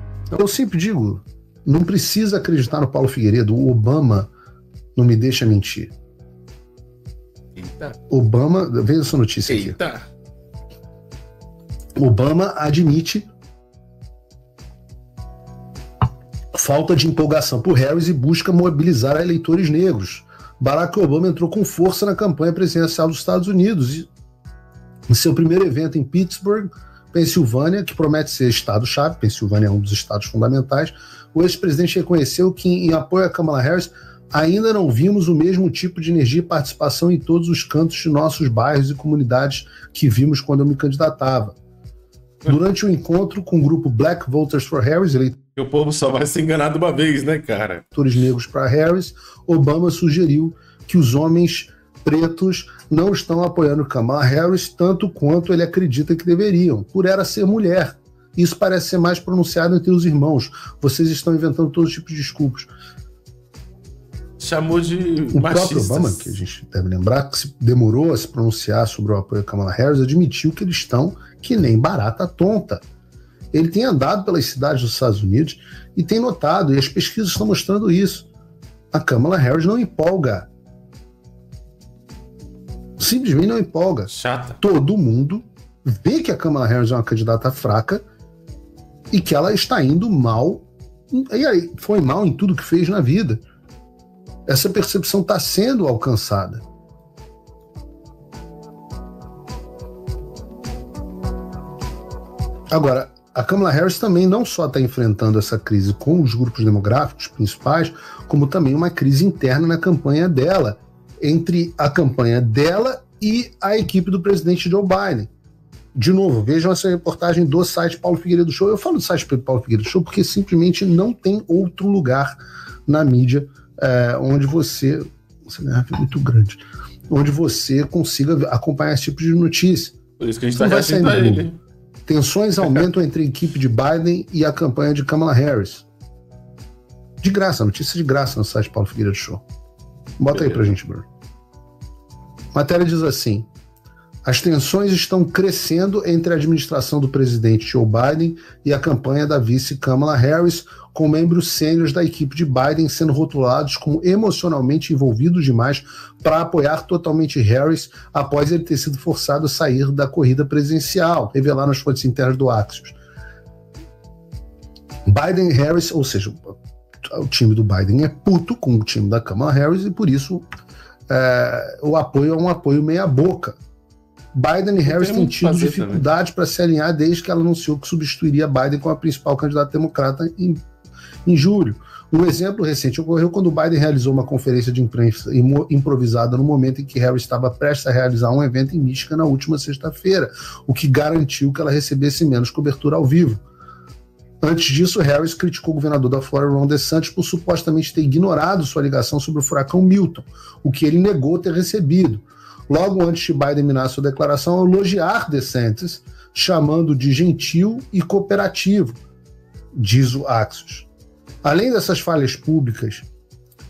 Eu sempre digo, não precisa acreditar no Paulo Figueiredo. O Obama não me deixa mentir. Eita. Obama, veja essa notícia Eita. aqui. Obama admite falta de empolgação por Harris e busca mobilizar eleitores negros. Barack Obama entrou com força na campanha presidencial dos Estados Unidos em seu primeiro evento em Pittsburgh, Pensilvânia, que promete ser estado-chave, Pensilvânia é um dos estados fundamentais, o ex-presidente reconheceu que, em apoio a Kamala Harris, ainda não vimos o mesmo tipo de energia e participação em todos os cantos de nossos bairros e comunidades que vimos quando eu me candidatava. Durante o encontro com o grupo Black Voters for Harris, o povo só vai ser enganado uma vez, né, cara? Eleitores negros para Harris, Obama sugeriu que os homens pretos não estão apoiando Kamala Harris tanto quanto ele acredita que deveriam, por ela ser mulher. Isso parece ser mais pronunciado entre os irmãos. Vocês estão inventando todo tipo de desculpas. Chamou de o próprio Obama, que a gente deve lembrar, que se demorou a se pronunciar sobre o apoio a Kamala Harris, admitiu que eles estão que nem barata tonta. Ele tem andado pelas cidades dos Estados Unidos e tem notado, e as pesquisas estão mostrando isso. A Kamala Harris não empolga simplesmente não empolga. Chata. Todo mundo vê que a Kamala Harris é uma candidata fraca e que ela está indo mal. E aí, foi mal em tudo que fez na vida. Essa percepção está sendo alcançada. Agora, a Kamala Harris também não só está enfrentando essa crise com os grupos demográficos principais, como também uma crise interna na campanha dela entre a campanha dela e a equipe do presidente Joe Biden. De novo, vejam essa reportagem do site Paulo Figueiredo Show. Eu falo do site Paulo Figueiredo Show porque simplesmente não tem outro lugar na mídia é, onde você. Você é muito grande. Onde você consiga acompanhar esse tipo de notícia. Por isso que a gente está ele. Tensões aumentam entre a equipe de Biden e a campanha de Kamala Harris. De graça, notícia de graça no site Paulo Figueiredo Show. Bota aí pra gente, Bruno. A matéria diz assim: as tensões estão crescendo entre a administração do presidente Joe Biden e a campanha da vice Kamala Harris, com membros sêniores da equipe de Biden sendo rotulados como emocionalmente envolvidos demais para apoiar totalmente Harris após ele ter sido forçado a sair da corrida presidencial, revelaram as fontes internas do Axios. Biden e Harris, ou seja, o time do Biden é puto com o time da Kamala Harris e por isso é, o apoio é um apoio meia-boca. Biden e Harris têm tido dificuldade para se alinhar desde que ela anunciou que substituiria Biden como a principal candidata democrata em, em julho. Um exemplo recente ocorreu quando Biden realizou uma conferência de imprensa improvisada no momento em que Harris estava prestes a realizar um evento em Michigan na última sexta-feira, o que garantiu que ela recebesse menos cobertura ao vivo. Antes disso, Harris criticou o governador da Flórida, Ron DeSantis, por supostamente ter ignorado sua ligação sobre o furacão Milton, o que ele negou ter recebido. Logo antes de Biden minar sua declaração, elogiar DeSantis, chamando de gentil e cooperativo, diz o Axios. Além dessas falhas públicas